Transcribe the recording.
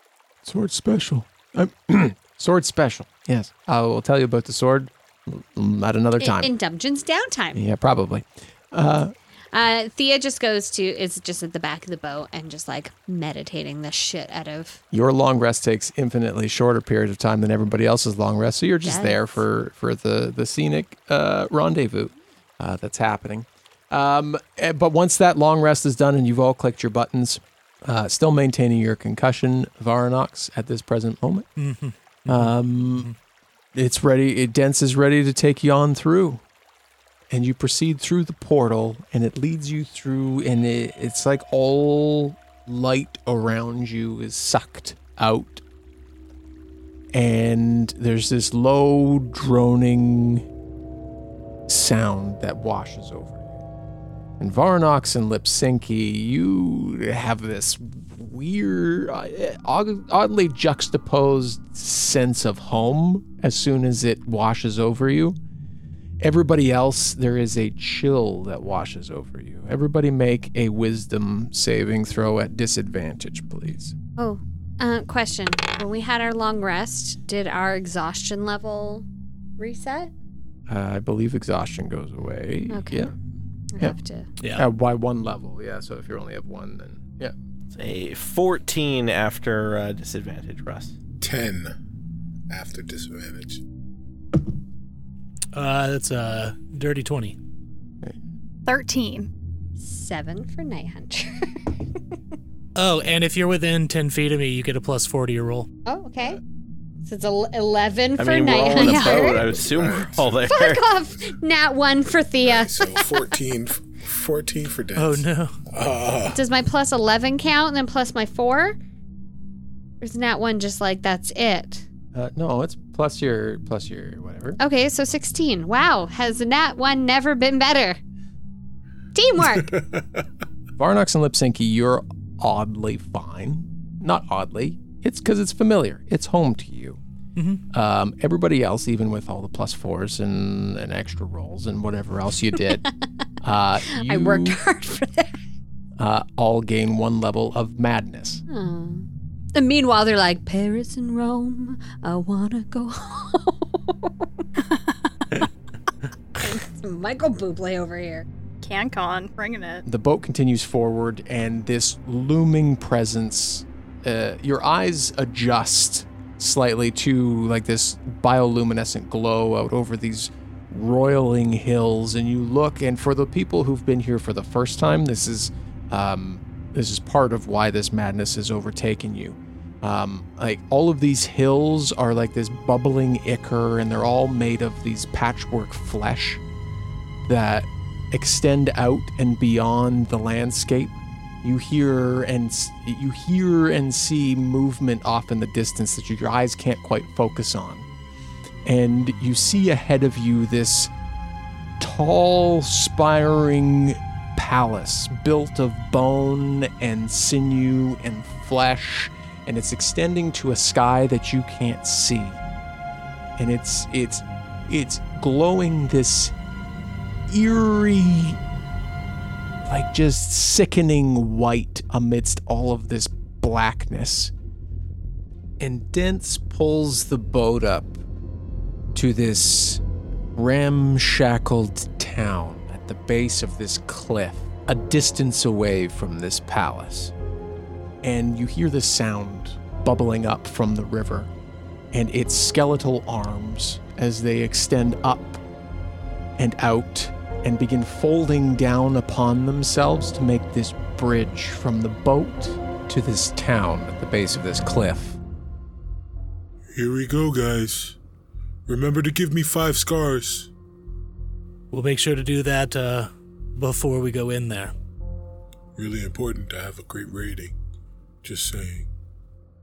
Sword special. I'm, Sword special. Yes. I will tell you about the sword mm, at another In- time. In, Dungeons Downtime. yeah, probably. Uh, Thea just goes to, is just at the back of the boat and just like meditating the shit out of. Your long rest takes infinitely shorter period of time than everybody else's long rest, so you're just there Yes. for for the the scenic uh, rendezvous uh, that's happening. Um, eh, but once that long rest is done and you've all clicked your buttons, uh, still maintaining your concussion, Varanox, at this present moment, um, it's ready. It, Dents is ready to take you on through. and you proceed through the portal and it leads you through and it, it's like all light around you is sucked out and there's this low droning sound that washes over you and varnox and lipsinki you have this weird uh, oddly juxtaposed sense of home as soon as it washes over you Everybody else, there is a chill that washes over you. Everybody make a wisdom saving throw at disadvantage, please. Oh, uh, question. When we had our long rest, did our exhaustion level reset? Uh, I believe exhaustion goes away. Okay. Yeah. I Yeah. have to. Yeah. Uh, by one level. Yeah. So if you only have one, then yeah. It's a 14 after uh, disadvantage, Russ. 10 after disadvantage. Uh, that's a dirty 20. Thirteen. Seven for Night Hunter. Oh, and if you're within 10 feet of me, you get a plus 4 to your roll. oh, okay. So it's el- 11 I for mean, we're Night all in a Hunter. boat. I would assume we're all there. Fuck off! Nat one for Thea. So 14, 14 for death. Oh, no. Uh, Does my plus 11 count and then plus my 4? Or is Nat one just like that's it? Uh, no, it's plus your plus your whatever. Okay, so 16. Wow, has Nat one never been better? Teamwork! Varnox and Lipsinki, you're oddly fine. Not oddly. It's because it's familiar. It's home to you. Mm-hmm. Um, everybody else, even with all the plus fours and, and extra rolls and whatever else you did, Uh, I worked you, hard for that. Uh, all gain one level of madness. Oh. And meanwhile, they're like, Paris and Rome, I wanna go home. It's Michael Bublé over here. CanCon, bringing it. The boat continues forward, and this looming presence. Uh, your eyes adjust slightly to like this bioluminescent glow out over these roiling hills, and you look. And for the people who've been here for the first time, this is um, this is part of why this madness has overtaken you. Um, like all of these hills are like this bubbling ichor, and they're all made of these patchwork flesh that extend out and beyond the landscape. You hear and s- you hear and see movement off in the distance that your eyes can't quite focus on. And you see ahead of you this tall, spiring palace built of bone and sinew and flesh, and it's extending to a sky that you can't see. And it's it's it's glowing this eerie, like just sickening white amidst all of this blackness. And Dents pulls the boat up to this ramshackled town at the base of this cliff, a distance away from this palace. And you hear the sound bubbling up from the river and its skeletal arms as they extend up and out and begin folding down upon themselves to make this bridge from the boat to this town at the base of this cliff. Here we go, guys. Remember to give me five scars. We'll make sure to do that uh, before we go in there. Really important to have a great rating. Just saying.